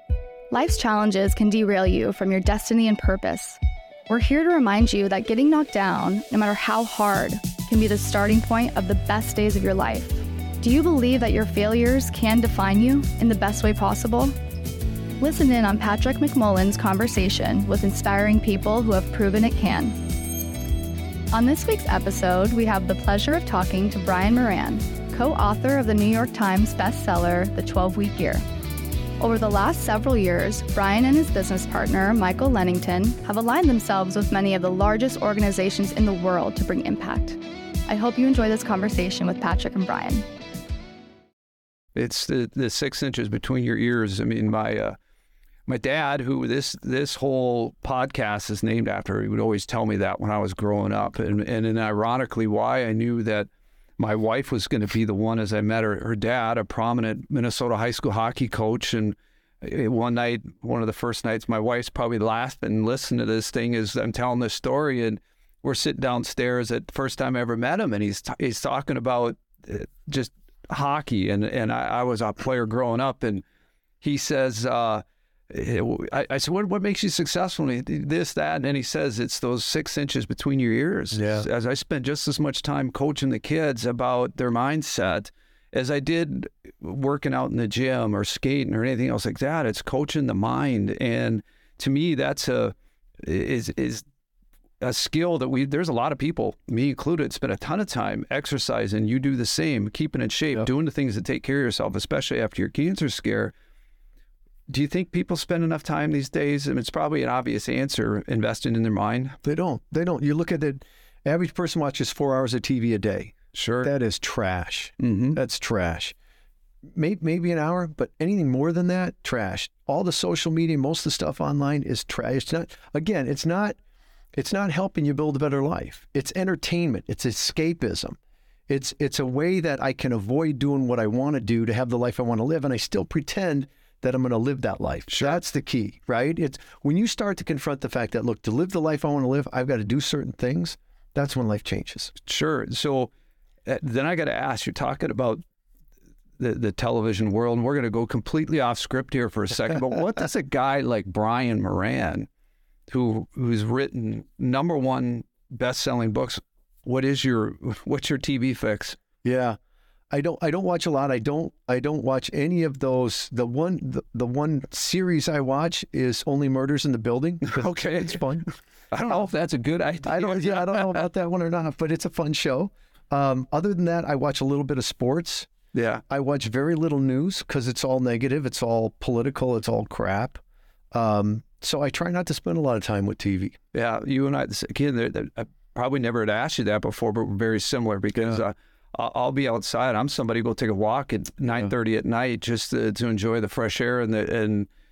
Life's challenges can derail you from your destiny and purpose. We're here to remind you that getting knocked down, no matter how hard, can be the starting point of the best days of your life. Do you believe that your failures can define you in the best way possible? Listen in on Patrick McMullan's conversation with inspiring people who have proven it can. On this week's episode, we have the pleasure of talking to Brian Moran, co author of the New York Times bestseller, The 12 Week Year. Over the last several years, Brian and his business partner, Michael Lennington, have aligned themselves with many of the largest organizations in the world to bring impact. I hope you enjoy this conversation with Patrick and Brian. It's the, the six inches between your ears. I mean, my uh, my dad, who this this whole podcast is named after, he would always tell me that when I was growing up, and and, and ironically, why I knew that my wife was going to be the one as I met her, her dad, a prominent Minnesota high school hockey coach. And eh, one night, one of the first nights, my wife's probably laughing and listening to this thing as I'm telling this story. And we're sitting downstairs at the first time I ever met him. And he's, t- he's talking about eh, just hockey. And, and I, I was a player growing up. And he says, uh, Eh, I, I, said, what, what makes you successful? He, this, that. And then he says, it's those six inches between your ears. Yeah. As I spent just as much time coaching the kids about their mindset as I did working out in the gym or skating or anything else like that. It's coaching the mind. And to me, that's a, is, is a skill that we, there's a lot of people, me included, spend a ton of time exercising. You do the same, keeping in shape, Yep. doing the things that take care of yourself, especially after your cancer scare. Do you think people spend enough time these days? And it's probably an obvious answer investing in their mind. They don't. They don't. You look at the average person watches four hours of TV a day. Sure. That is trash. mm-hmm. That's trash. Maybe, maybe an hour, but anything more than that, trash. All the social media, most of the stuff online is trash. It's not. Again, it's not. It's not helping you build a better life. It's entertainment. It's escapism. It's it's a way that I can avoid doing what I want to do to have the life I want to live, and I still pretend that I'm going to live that life. That's the key, right? It's when you start to confront the fact that look, to live the life I want to live, I've got to do certain things. That's when life changes. Sure. So uh, then I got to ask, you're talking about the, the television world, and we're going to go completely off script here for a second. But what does a guy like Brian Moran, who who's written number one best selling books, what is your what's your TV fix? Yeah. I don't I don't watch a lot. I don't I don't watch any of those. The one the, the one series I watch is Only Murders in the Building. Okay. It's fun. I don't know if that's a good idea. I don't yeah, I don't know about that one or not, but it's a fun show. Um, other than that, I watch a little bit of sports. Yeah. I watch very little news because it's all negative, it's all political, it's all crap. Um, so I try not to spend a lot of time with TV. Yeah, you and I, again, I probably never had asked you that before, but we're very similar because uh, I'll I'll be outside. I'm somebody go take a walk at 9:30 at night just to, to enjoy the fresh air and the, and